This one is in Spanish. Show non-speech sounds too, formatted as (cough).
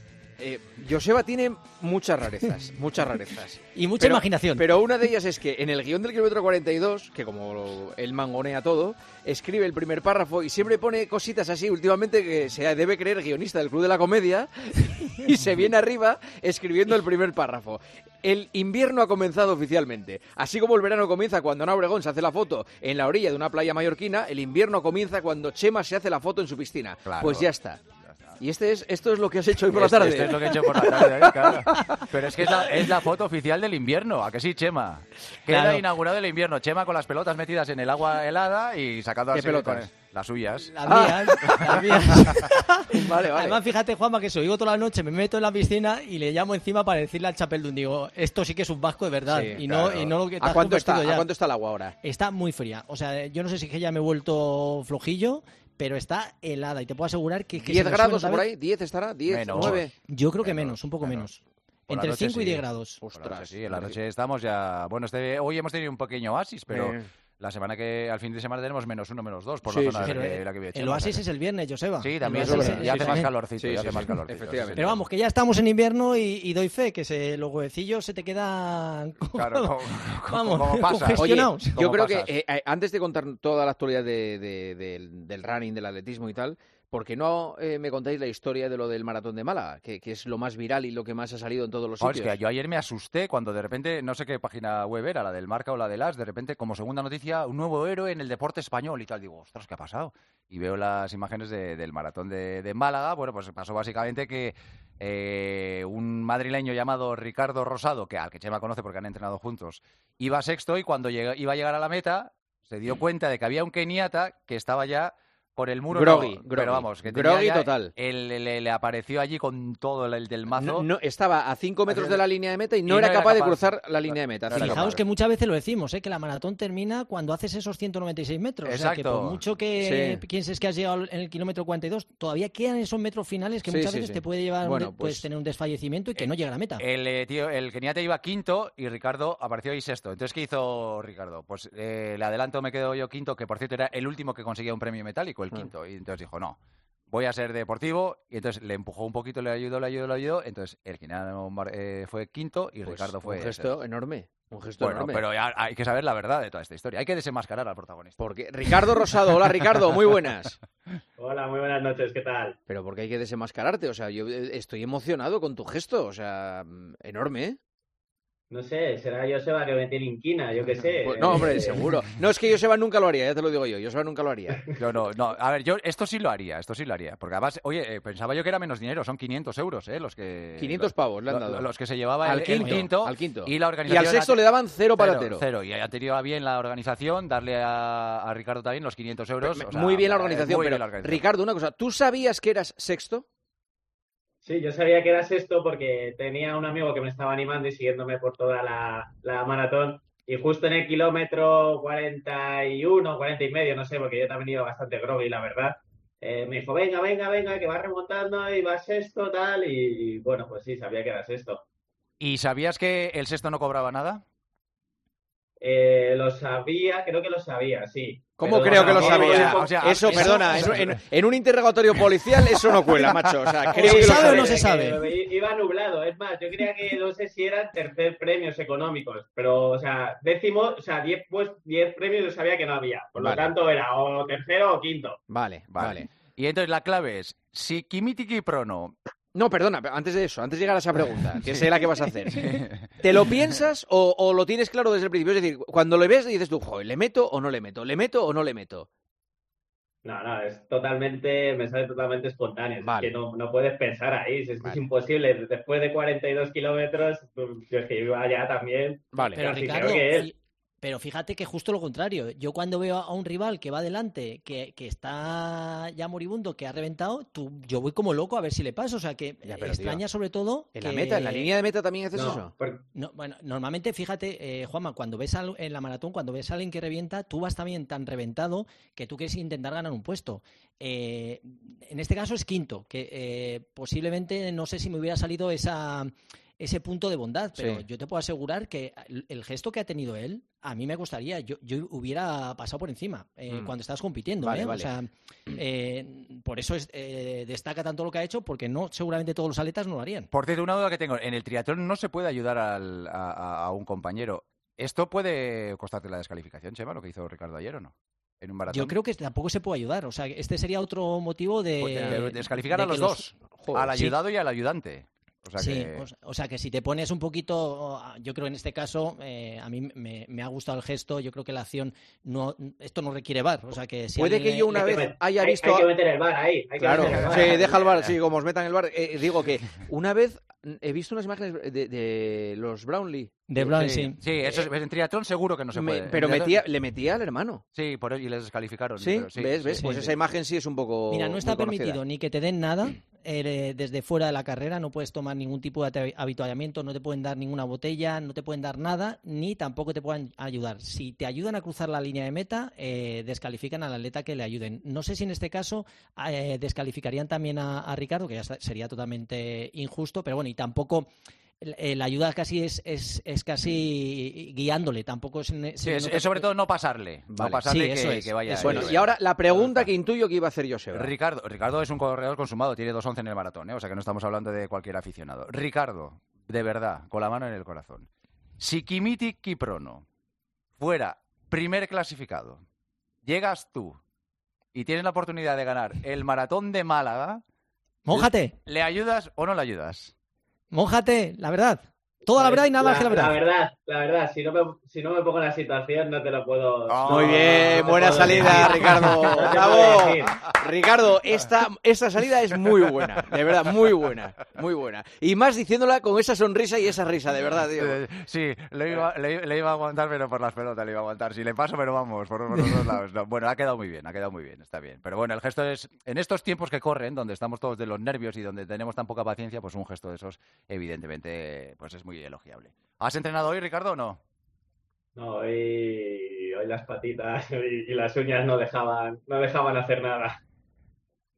eh, Joseba tiene muchas rarezas, muchas rarezas. (laughs) Y mucha Pero- imaginación. Pero una de ellas es que en el guión del kilómetro 42, que como lo- él mangonea todo, escribe el primer párrafo y siempre pone cositas así, últimamente que se debe creer guionista del Club de la Comedia, y se viene arriba escribiendo el primer párrafo. El invierno ha comenzado oficialmente. Así como el verano comienza cuando Ana Obregón se hace la foto en la orilla de una playa mallorquina, el invierno comienza cuando Chema se hace la foto en su piscina. Claro. Pues ya está. Y este es, esto es lo que has hecho hoy por la Esto- tarde. Esto es lo que he hecho (laughs) por la tarde, ¿eh? claro. Pero es que es la, es la foto oficial del invierno, ¿a que sí, Chema? Queda Claro. inaugurado el invierno, Chema con las pelotas metidas en el agua helada y sacando ¿Qué así pelotas? con- las suyas. Las mías, (laughs) las mías. Vale, vale. ¿eh? Además, fíjate, Juanma, que eso. Digo toda la noche, me meto en la piscina y le llamo encima para decirle al chapeldún. Digo, esto sí que es un vasco de verdad. Sí, y, no, claro. y no lo que te ¿A has cuánto, está, convertido ¿A ya. cuánto está el agua ahora? Está muy fría. O sea, yo no sé si es que ya me he vuelto flojillo, pero está helada. Y te puedo asegurar que... que se 10 me grados suelta, por ¿ves? ahí, 10 estará, 10, Menos. 9. Yo creo que Menos, menos, un poco menos. menos. Por la Entre noche 5 y sí. Pues, 10 grados. Por la noche Ostras. sí, en la noche estamos ya... Bueno, este, hoy hemos tenido un pequeño oasis, pero... Eh. La semana que, al fin de semana tenemos menos uno, menos dos, por Sí, pues, la zona de la sí, Pero que- eh, la que vive el Chema, o sea oasis que- es el viernes, Joseba. Sí, El también, oasis es es- verdad. ya hace es- más es- calorcito, Sí, ya sí, hace más sí, calorcito. sí, efectivamente. Pero vamos, que ya estamos en invierno y, y doy fe que se, los huevecillos se te quedan (laughs) Claro, como, Vamos, como pasa. confes- Oye, Cuestionaos. yo ¿Cómo creo pasas? que eh, eh, antes de contar toda la actualidad de- de- del, del running, del atletismo y tal, ¿por qué no eh, me contáis la historia de lo del maratón de Málaga? Que, que es lo más viral y lo que más ha salido en todos los Joder, sitios. es que yo ayer me asusté cuando de repente, no sé qué página web era, la del Marca o la del As, de repente como segunda noticia, un nuevo héroe en el deporte español y tal. Digo, ostras, ¿qué ha pasado? Y veo las imágenes de- del maratón de, de Málaga. Bueno, pues pasó básicamente que eh, un madrileño llamado Ricardo Rosado, que al que Chema conoce porque han entrenado juntos, iba sexto y cuando llega- iba a llegar a la meta se dio cuenta de que había un keniata que estaba ya por el muro. Groggy, no, groggy. pero vamos, que tenía Groggy ya total. el- le- le- le apareció allí con todo el, el del mazo. No- no- estaba a 5 metros Así- de la línea de meta y no y era capaz, de cruzar la línea de meta. No era Cinco. capaz. Fijaos que muchas veces lo decimos, ¿eh? que la maratón termina cuando haces esos 196 metros. O sea, que Exacto. por mucho que Sí. pienses que has llegado en el kilómetro 42, todavía quedan esos metros finales que Sí, muchas sí, veces sí. te puede llevar, Bueno, un de- puedes pues, tener un desfallecimiento y que eh, no llega a la Ah. meta. El, eh, tío, el Keniata iba quinto y Ricardo apareció ahí sexto. Entonces, ¿qué hizo Ricardo? Pues eh, le adelanto, me quedo yo quinto, que por cierto era el último que conseguía un premio metálico, el Ah. quinto. Y entonces dijo, no, voy a ser deportivo. Y entonces le empujó un poquito, le ayudó, le ayudó, le ayudó. Entonces el Keniata mar- eh, fue quinto y Pues, Ricardo fue Un sexto. gesto enorme. Un gesto Bueno, enorme. pero ya hay que saber la verdad de toda esta historia. Hay que desenmascarar al protagonista. Porque (laughs) Ricardo Rosado, hola Ricardo, muy (laughs) buenas. Hola, muy buenas noches, ¿qué tal? Pero porque hay que desenmascararte, o sea, yo eh, estoy emocionado con tu gesto, o sea, mm, enorme, ¿eh? No sé, será Joseba que me tiene inquina, yo qué sé. Pues- no, hombre, Eh, seguro. No, es que Joseba nunca lo haría, ya te lo digo yo. Joseba nunca lo haría. (laughs) Yo no, no, a ver, yo esto sí lo haría, esto sí lo haría. Porque además, oye, eh, pensaba yo que era menos dinero, son 500 euros, ¿eh? Los que, 500 los- pavos le han lo- dado. Los que se llevaba al, el, el quinto, quinto. al quinto. Y la Y al organización. sexto le daban cero para Cero, cero. cero. Y ha tenido a bien la organización darle a, a Ricardo también los 500 euros. o sea, muy bien la eh, organización, muy pero bien la organización. Ricardo, una cosa, ¿tú sabías que eras sexto? Sí, yo sabía que eras esto porque tenía un amigo que me estaba animando y siguiéndome por toda la, la maratón. Y justo en el kilómetro 41, 40 y medio, no sé, porque yo también iba bastante groggy, la verdad. eh, me dijo, venga, venga, venga, que vas remontando y vas esto, tal. Y, bueno, pues sí, sabía que eras esto. ¿Y sabías que el sexto no cobraba nada? Eh, lo sabía, creo que lo sabía, sí. ¿Cómo Pero creo que bueno, lo no, tampoco- sabía? o sea, eso, eso- perdona, eso- en, en- en un (laughs) interrogatorio policial eso no cuela, macho. O (laughs) sea, ¿O creo Ah, se que lo sabe o no sabes. se sabe? Eh, Iba nublado, es más, yo creía que no sé si eran tercer premios económicos, pero, o sea, décimo, o sea, diez, pues, diez premios yo sabía que no había, por Vale. lo tanto era o tercero o quinto. Vale, vale. Vale. Y entonces la clave es, si Kimitiki Prono... No, perdona, pero antes de eso, antes de llegar a esa pregunta, que Sí. sé la que vas a hacer. ¿Te lo piensas o, o lo tienes claro desde el principio? Es decir, cuando lo ves dices tú, joder, ¿le meto o no le meto? ¿Le meto o no le meto? No, no, es totalmente, me sale totalmente espontáneo, es Vale. que no, no puedes pensar ahí, si es, que es Vale. imposible, después de 42 kilómetros, tú- pues, yo es que iba ya también, Vale. Pero casi Ricardo, creo que él. y- Pero fíjate que justo lo contrario. Yo cuando veo a un rival que va adelante, que, que está ya moribundo, que ha reventado, tú, yo voy como loco a ver si le paso. O sea que Ya, pero, extraña tío, sobre todo. En la que- meta, en la línea de meta también haces No, eso. porque- No, bueno, normalmente, fíjate, eh, Juanma, cuando ves al- en la maratón, cuando ves a alguien que revienta, tú vas también tan reventado que tú quieres intentar ganar un puesto. Eh, en este caso es quinto, que eh, posiblemente no sé si me hubiera salido esa, ese punto de bondad, pero Sí. yo te puedo asegurar que el- el gesto que ha tenido él, a mí me gustaría, yo, yo hubiera pasado por encima eh, Mm. cuando estás compitiendo. Vale, ¿eh? vale. Mm. O sea, eh, por eso es- eh, destaca tanto lo que ha hecho, porque no seguramente todos los atletas no lo harían. (laughs) Por cierto, una duda que tengo. En el triatlón no se puede ayudar al- a, a- a un compañero. ¿Esto puede costarte la descalificación, Chema, lo que hizo Ricardo ayer o no? En un maratón. Yo creo que tampoco se puede ayudar. O sea, que este sería otro motivo de. Pues de- de descalificar a de que los dos. Joder, al sí. ayudado y al ayudante. O sea sí, que... o s- o sea, que si te pones un poquito. Yo creo en este caso, eh, a mí me, me ha gustado el gesto. Yo creo que la acción. no Esto no requiere bar. O sea, que si Puede alguien que le- yo una le- hay que vez met- haya hay- visto Hay a- que meter el bar ahí. hay que Claro, meter el bar. sí, deja el bar, (laughs) sí, como os metan el bar. Eh, digo (laughs) que una vez he visto unas imágenes de, de los Brownlee. De Brown, sí. Sí, eso eh, es, en triatlón seguro que no se Me- puede. En pero triatlón- metía, le metía al hermano. Sí, por ello, y les descalificaron. Sí, pero ves, ves. sí, pues sí. esa imagen sí es un poco. Mira, no está muy conocida. permitido ni que te den (clears throat) nada eh, desde fuera de la carrera, no puedes tomar ningún tipo de ate- habituallamiento, no te pueden dar ninguna botella, no te pueden dar nada, ni tampoco te puedan ayudar. Si te ayudan a cruzar la línea de meta, eh, descalifican al atleta que le ayuden. No sé si en este caso eh, descalificarían también a, a Ricardo, que ya está- sería totalmente injusto, pero bueno, y tampoco... eh, La ayuda casi es, es, es casi guiándole, tampoco es... en- Sí, se es, nota- es sobre todo no pasarle. No Vale. pasarle Sí, eso que, es, que vaya. eso Bueno, Sí, y ahora la pregunta está. que intuyo que iba a hacer Joseba. Ricardo, Ricardo es un corredor consumado, tiene 2.11 en el maratón, ¿eh? o sea que no estamos hablando de cualquier aficionado. Ricardo, de verdad, con la mano en el corazón. Si Kimiti Kiprono fuera primer clasificado, llegas tú y tienes la oportunidad de ganar el maratón de Málaga, Mójate, ¿le ayudas o no le ayudas? mójate, la verdad. Toda la verdad y nada más que la verdad. La verdad, la verdad, si no me, si no me pongo en la situación, no te lo puedo. Ah, no- Muy no bien, te buena puedo (laughs) salida, decir. Ricardo. No te puedo Bravo. decir. Ricardo, esta, esta salida es muy buena, de verdad, muy buena, muy buena. Y más diciéndola con esa sonrisa y esa risa, de verdad, tío. Eh, Sí, le iba, le- le iba a aguantar, pero por las pelotas le iba a aguantar. Si le paso, pero vamos, por, por los dos lados. No, bueno, ha quedado muy bien, ha quedado muy bien, está bien. Pero bueno, el gesto es, en estos tiempos que corren, donde estamos todos de los nervios y donde tenemos tan poca paciencia, pues un gesto de esos, evidentemente, pues es muy elogiable. ¿Has entrenado hoy, Ricardo, o no? No, y hoy las patitas y, y las uñas no dejaban, no dejaban hacer nada.